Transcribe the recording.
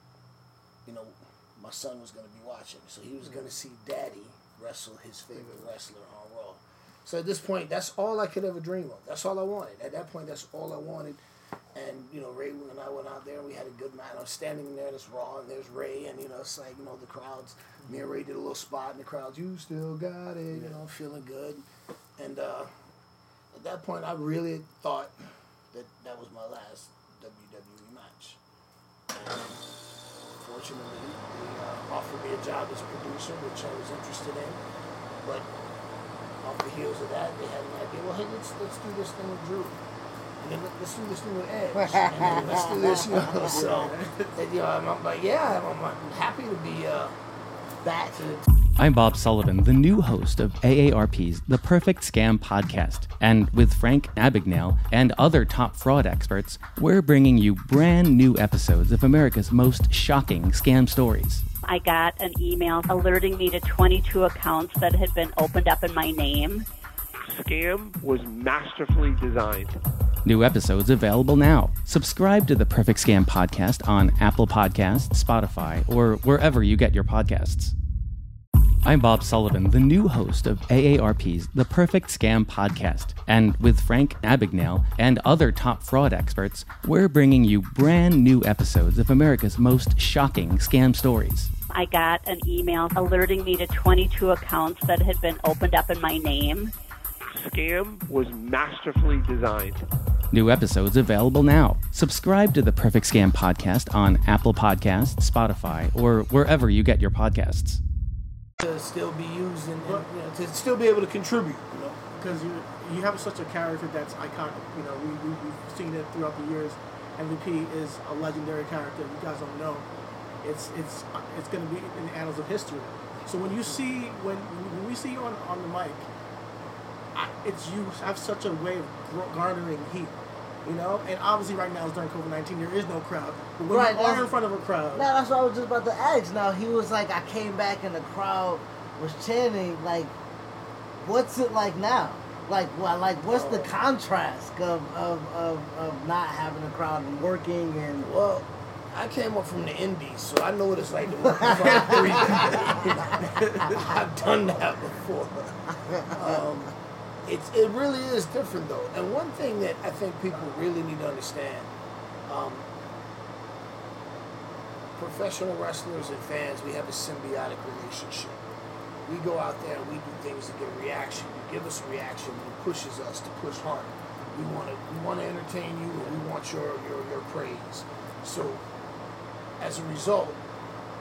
you know, my son was going to be watching, so he was going to see Daddy wrestle his favorite wrestler on Raw. So at this point, that's all I could ever dream of. That's all I wanted. At that point, that's all I wanted. And you know, Rey and I went out there, and we had a good match. I was standing there, this Raw, and there's Rey, and you know, it's like you know, the crowds. Me and Rey did a little spot in the crowds. You still got it, you know, feeling good. And uh, that point, I really thought that that was my last WWE match. And fortunately, they uh, offered me a job as producer, which I was interested in. But off the heels of that, they had an idea. Well, hey, let's let's do this thing with Drew. And then let- let's do this thing with Edge. And then let's do this, you know. So, and, you know, I'm, I'm like, yeah, I'm, I'm happy to be uh, back to I'm Bob Sullivan, the new host of AARP's The Perfect Scam podcast. And with Frank Abagnale and other top fraud experts, we're bringing you brand new episodes of America's most shocking scam stories. I got an email alerting me to 22 accounts that had been opened up in my name. Scam was masterfully designed. New episodes available now. Subscribe to the Perfect Scam podcast on Apple Podcasts, Spotify, or wherever you get your podcasts. I'm Bob Sullivan, the new host of AARP's The Perfect Scam podcast. And with Frank Abagnale and other top fraud experts, we're bringing you brand new episodes of America's most shocking scam stories. I got an email alerting me to 22 accounts that had been opened up in my name. Scam was masterfully designed. New episodes available now. Subscribe to the Perfect Scam podcast on Apple Podcasts, Spotify, or wherever you get your podcasts. to still be used and, and you know, to still be able to contribute. You know, because you you have such a character that's iconic. You know, we, we we've seen it throughout the years. MVP is a legendary character. You guys don't know. It's it's it's going to be in the annals of history. So when you see when when we see you on on the mic, I, it's you have such a way of garnering heat. You know, and obviously right now it's during COVID nineteen. There is no crowd. But when Right, you are in front of a crowd, No, that's what I was just about to ask. Now he was like, I came back and the crowd was chanting. Like, what's it like now? Like, what? Like, what's the contrast of of, of, of not having a crowd and working and? well, I came up from the Indies, so I know what it's like to work in front of three. I've done that before. Um, it's it really is different though, and one thing that I think people really need to understand. Um, professional wrestlers and fans, we have a symbiotic relationship. We go out there and we do things to get a reaction. You give us a reaction, it pushes us to push harder. We want to we want to entertain you, and we want your your your praise. So, as a result,